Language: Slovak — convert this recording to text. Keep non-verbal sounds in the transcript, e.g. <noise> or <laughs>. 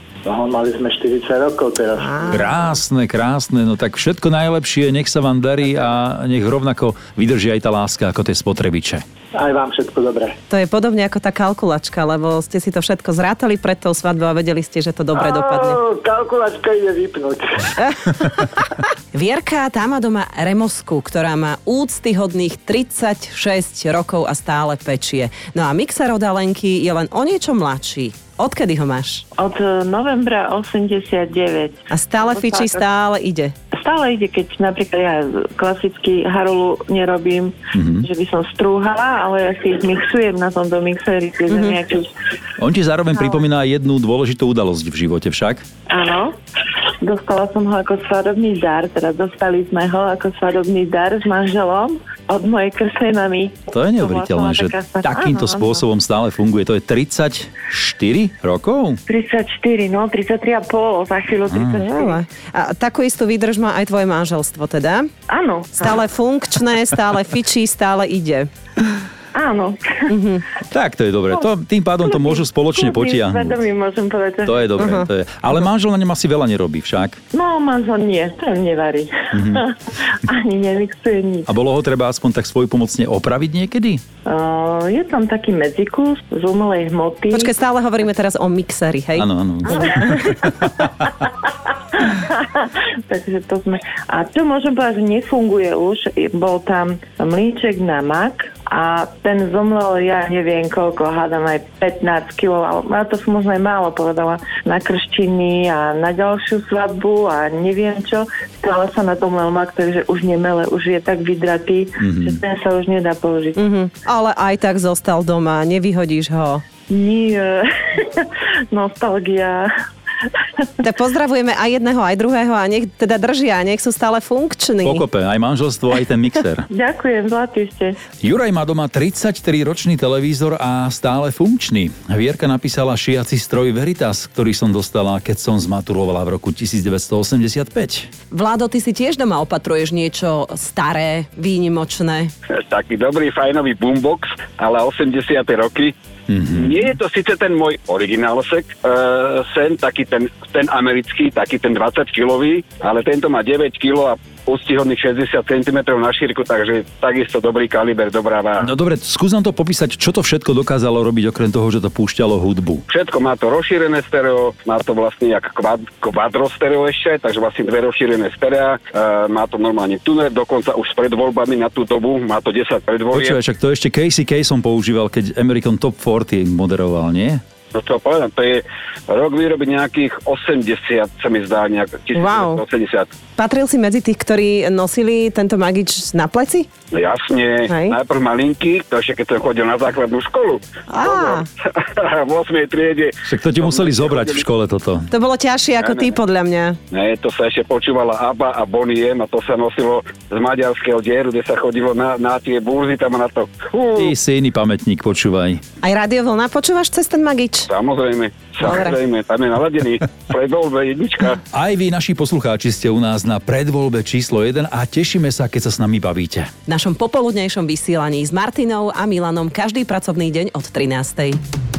No, mali sme 40 rokov teraz. Krásne, krásne, no tak všetko najlepšie, nech sa vám darí a nech rovnako vydrží aj tá láska ako tie spotrebiče. Aj vám všetko dobré. To je podobne ako tá kalkulačka, lebo ste si to všetko zrátali pred tou svadbou a vedeli ste, že to dobre dopadne. Á, Kalkulačka ide vypnúť. Vierka, tá má doma remosku, ktorá má úctyhodných 36 rokov a stále pečie. No a mixer od Alenky je len o niečo mladší. Odkedy ho máš? Od e, novembra 89. A stále Lebo fičí, tak- stále ide. Stále ide, keď napríklad ja klasicky harolu nerobím, Mhm. mm-hmm. že by som strúhala, ale ja si ich mixujem na tomto mixeri, Mhm. tie mm-hmm. zemiaky. On ti zároveň pripomína jednu dôležitú udalosť v živote však. Áno. Dostala som ho ako svadobný dar, teda dostali sme ho ako svadobný dar s manželom od mojej krstnej mamy. To je neuveriteľné, bola že taká sa- takýmto áno, áno. spôsobom stále funguje. To je 34 rokov? 34, no 33,5, za chvíľu Mm. 34. Ale. A takú istú výdrž má aj tvoje manželstvo teda. Áno. Stále funkčné, stále fičí, stále ide. Áno. Tak to je dobre. To, tým pádom to môžu spoločne potiahnuť. Vedomím, môžem povedať. To je dobré. To je. Ale manžel na ňom asi veľa nerobí však. No, manžel nie, ten nevarí. Mhm. <laughs> Ani nemixuje nič. A bolo ho treba aspoň tak svojpomocne opraviť niekedy? Uh, je tam taký medzikus z umelej hmoty. Počkaj, stále hovoríme teraz o mixeri, hej? Áno, áno. <laughs> Takže to sme... A čo môžem povedať, že nefunguje už. Bol tam mlíček na mak a ten zomrel, ja neviem koľko, hádam aj 15 kg, ale ja to som možno aj málo povedala, na krštiny a na ďalšiu svadbu a neviem čo. Stále sa na tom lel mak, takže už nemele, už je tak vydratý, mm-hmm. že ten sa už nedá použiť. Mm-hmm. Mhm. Ale aj tak zostal doma, nevyhodíš ho. Nie, <laughs> nostalgia. <laughs> Tak pozdravujeme aj jedného, aj druhého a nech teda držia, nech sú stále funkční. Pokope, aj manželstvo, aj ten <laughs> mixer. Ďakujem, zlatý ste. Juraj má doma 33-ročný televízor a stále funkčný. Vierka napísala šiaci stroj Veritas, ktorý som dostala, keď som zmaturovala v roku 1985. Vládo, ty si tiež doma opatruješ niečo staré, výnimočné. Taký dobrý, fajnový boombox, ale 80. roky. Mm-hmm. Nie je to síce ten môj originálosek, e, sen, taký ten, ten americký, taký ten 20-kilový, ale tento má 9 kg a ústihodných 60 cm na šírku, takže takisto dobrý kaliber, dobrá váha. No dobre, skús nám to popísať, čo to všetko dokázalo robiť, okrem toho, že to púšťalo hudbu. Všetko má to rozšírené stereo, má to vlastne jak kvad, kvadro stereo ešte, takže vlastne dve rozšírené stereá, e, má to normálne tuner, dokonca už s predvoľbami na tú dobu, má to 10 predvolie. Počúvaj, však to ešte Casey Kasem používal, keď American Top 40 moderoval, nie? No to povedám, to je rok výroby nejakých 80, sa mi zdá, nejak 1980. Wow. Patril si medzi tých, ktorí nosili tento magič na pleci? No Jasne, Hej. Hej. najprv malinky, to ešte keď som chodil na základnú školu. <laughs> Á. Pozor. v 8. triede. Však to ti museli zobrať v škole toto. To bolo ťažšie ako ty, podľa mňa. Ne, No, to sa ešte počúvala ABBA a Bonnie M a to sa nosilo z maďarského dieru, kde sa chodilo na, na tie burzy tam a na to. Hú, Ty si iný pamätník, počúvaj. Aj radiovlna počúvaš cez ten magič? Samozrejme, samozrejme, tam je naladený. Predolbe jednička. Aj vy, naši poslucháči, ste u nás na predvoľbe číslo 1 a tešíme sa, keď sa s nami bavíte. V našom popoludnejšom vysielaní s Martinou a Milanom každý pracovný deň od 13.